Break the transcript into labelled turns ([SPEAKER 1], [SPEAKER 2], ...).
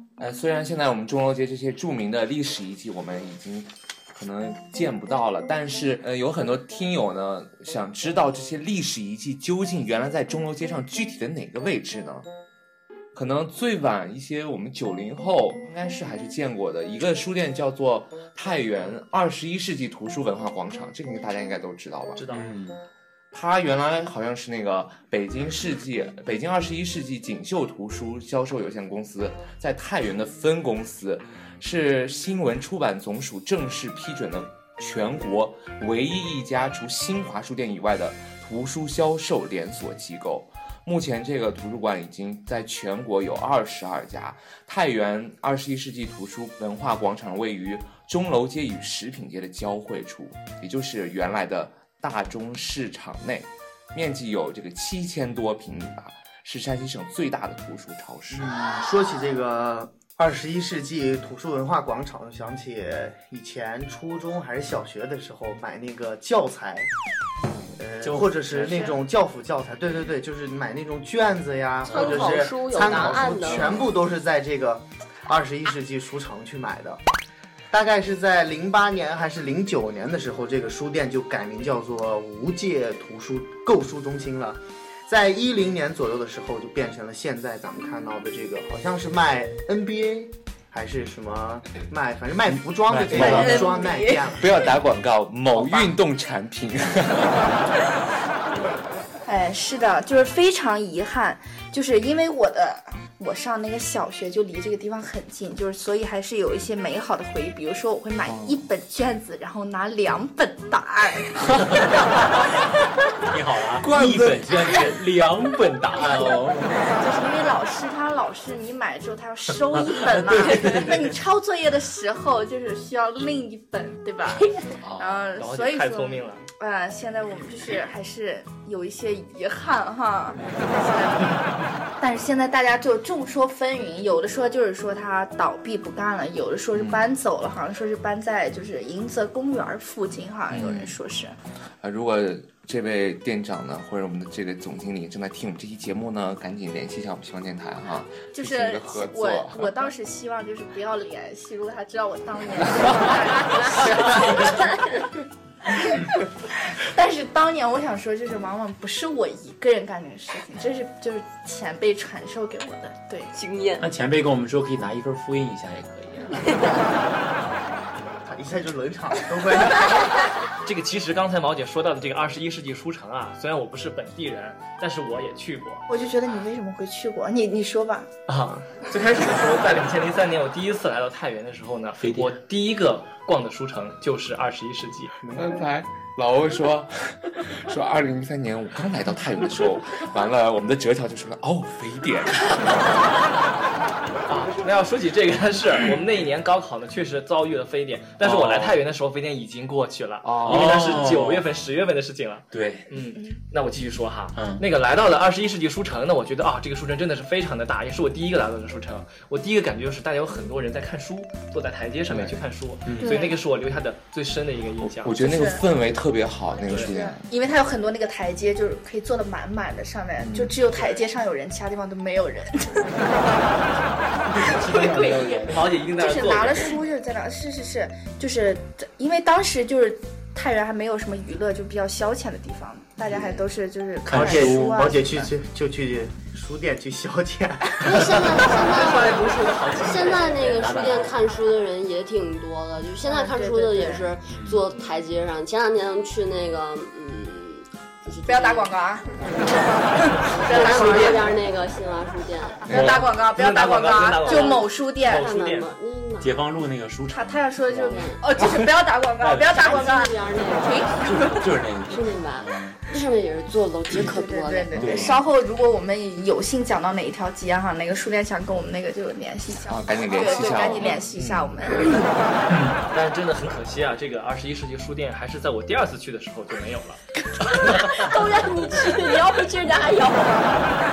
[SPEAKER 1] 哎，虽然现在我们钟楼街这些著名的历史遗迹我们已经可能见不到了，但是呃，有很多听友呢想知道这些历史遗迹究竟原来在钟楼街上具体的哪个位置呢？可能最晚一些，我们九零后应该是还是见过的一个书店，叫做太原二十一世纪图书文化广场，这个大家应该都知道吧？知
[SPEAKER 2] 道。
[SPEAKER 1] 嗯，它原来好像是那个北京世纪、北京二十一世纪锦绣图书销售有限公司在太原的分公司，是新闻出版总署正式批准的全国唯一一家除新华书店以外的图书销售连锁机构。目前这个图书馆已经在全国有二十二家。太原二十一世纪图书文化广场位于钟楼街与食品街的交汇处，也就是原来的大钟市场内，面积有这个七千多平米吧，是山西省最大的图书超
[SPEAKER 3] 嗯
[SPEAKER 1] 市。
[SPEAKER 3] 说起这个二十一世纪图书文化广场，我想起以前初中还是小学的时候买那个教材，呃，
[SPEAKER 4] 教辅
[SPEAKER 3] 或者是那种教辅教材，对对对，就是买那种卷子呀，或
[SPEAKER 5] 参
[SPEAKER 3] 者
[SPEAKER 5] 考
[SPEAKER 3] 是
[SPEAKER 5] 书有
[SPEAKER 3] 参
[SPEAKER 5] 答
[SPEAKER 3] 考
[SPEAKER 5] 案
[SPEAKER 3] 书，
[SPEAKER 5] 的
[SPEAKER 3] 全部都是在这个二十一世纪书城去买的。大概是在零八年还是零九年的时候，这个书店就改名叫做无界图书购书中心了。在一零年左右的时候，就变成了现在咱们看到的这个，好像是卖 NBA 还是什么卖，反正卖服装的这
[SPEAKER 1] 卖
[SPEAKER 3] 个
[SPEAKER 1] 服
[SPEAKER 3] 专
[SPEAKER 1] 装
[SPEAKER 3] 卖店了。
[SPEAKER 1] 不要打广告，某运动产品。
[SPEAKER 6] 哎，是的，就是非常遗憾，就是因为我的我上那个小学就离这个地方很近，就是所以还是有一些美好的回忆。比如说，我会买一本卷子，然后拿两本答案。
[SPEAKER 4] 你好啊，一本卷子，两本答案 哦。
[SPEAKER 6] 就是因为老师他老是你买之后他要收一本嘛，那你抄作业的时候就是需要另一本，对吧？哦然后所以
[SPEAKER 2] 太
[SPEAKER 6] 说
[SPEAKER 2] 聪明了。
[SPEAKER 6] 嗯，现在我们就是还是有一些遗憾哈， 但是现在大家就众说纷纭，有的说就是说它倒闭不干了，有的说是搬走了，好像说是搬在就是迎泽公园附近，好像有人说是。
[SPEAKER 1] 啊，如果这位店长呢，或者我们的这个总经理正在听我们这期节目呢，赶紧联系一下我们希望电台哈，
[SPEAKER 6] 就
[SPEAKER 1] 进行一
[SPEAKER 6] 是
[SPEAKER 1] 个合作。
[SPEAKER 6] 我，我倒是希望就是不要联系，如果他知道我当年是 但是当年我想说，就是往往不是我一个人干这个事情，这是就是前辈传授给我的，对
[SPEAKER 5] 经验
[SPEAKER 4] 那前辈跟我们说可以拿一份复印一下也可以。啊
[SPEAKER 3] 一下就冷场了，都会。
[SPEAKER 2] 这个其实刚才毛姐说到的这个二十一世纪书城啊，虽然我不是本地人，但是我也去过。
[SPEAKER 6] 我就觉得你为什么会去过？你你说吧。
[SPEAKER 2] 啊， 最开始的时候，在两千零三年我第一次来到太原的时候呢，我第一个逛的书城就是二十一世纪。
[SPEAKER 1] 刚才老欧说 说，二零零三年我刚来到太原的时 候，完了我们的哲条就说了哦，非典。
[SPEAKER 2] 啊那要说起这个事儿，我们那一年高考呢，确实遭遇了非典，但是我来太原的时候，非典已经过去了，因为那是九月份、十月份的事情了。
[SPEAKER 1] 对，
[SPEAKER 2] 嗯，那我继续说哈，
[SPEAKER 1] 嗯
[SPEAKER 2] 那个来到了二十一世纪书城呢，我觉得啊，这个书城真的是非常的大，也是我第一个来到的书城。我第一个感觉就是大家有很多人在看书，坐在台阶上面去看书，
[SPEAKER 1] 嗯
[SPEAKER 2] 所以那个是我留下的最深的一个印象。
[SPEAKER 1] 我觉得那个
[SPEAKER 6] 是
[SPEAKER 1] 氛围特别好，那个书店。
[SPEAKER 6] 嗯 因为它有很多那个台阶，就是可以坐的满满的，上面
[SPEAKER 1] 嗯
[SPEAKER 6] 就只有台阶上有人，其他地方都没有人。
[SPEAKER 2] 毛姐一定在
[SPEAKER 6] 就
[SPEAKER 2] 那
[SPEAKER 6] 是
[SPEAKER 2] 坐着
[SPEAKER 6] 拿了书就是在那，是是是，就是因为当时就是太原还没有什么娱乐，就比较消遣的地方，大家还都是就是
[SPEAKER 3] 毛
[SPEAKER 6] 看
[SPEAKER 3] 姐
[SPEAKER 6] 书，啊。
[SPEAKER 3] 毛姐去去就去书店去消遣。
[SPEAKER 5] 哎 现在那个书店看书的人也挺多的，就是现在看书的也是
[SPEAKER 6] 嗯
[SPEAKER 5] 坐台阶上。前两天去那个，嗯，就是
[SPEAKER 6] 不要打广告啊！不要打
[SPEAKER 5] 南
[SPEAKER 6] 广
[SPEAKER 5] 门
[SPEAKER 6] 告
[SPEAKER 5] 那边那个新华书店，
[SPEAKER 6] 不要打广告，不要打广告啊！就某书店，
[SPEAKER 5] 看嗯到吗？
[SPEAKER 4] 解放路那个书
[SPEAKER 6] 他
[SPEAKER 4] 场，
[SPEAKER 6] 他要说的就是哦，就是不要打广 告，不要打广告。
[SPEAKER 5] 哎
[SPEAKER 6] 嗯
[SPEAKER 4] 就是就是那个。
[SPEAKER 5] 是那吧？那上面也是坐楼梯可多了。
[SPEAKER 6] 嗯对对对，稍后如果我们有幸讲到哪一条街哈，哪个书店想跟我们那个就联系一下，
[SPEAKER 1] 赶紧联系一下
[SPEAKER 6] 对对，
[SPEAKER 1] 我
[SPEAKER 6] 赶紧联系一下我们。
[SPEAKER 2] 但真的很可惜啊，这个二十一世纪书店还是在我第二次去的时候就没有了。
[SPEAKER 5] 都让你去，你要不去哪有？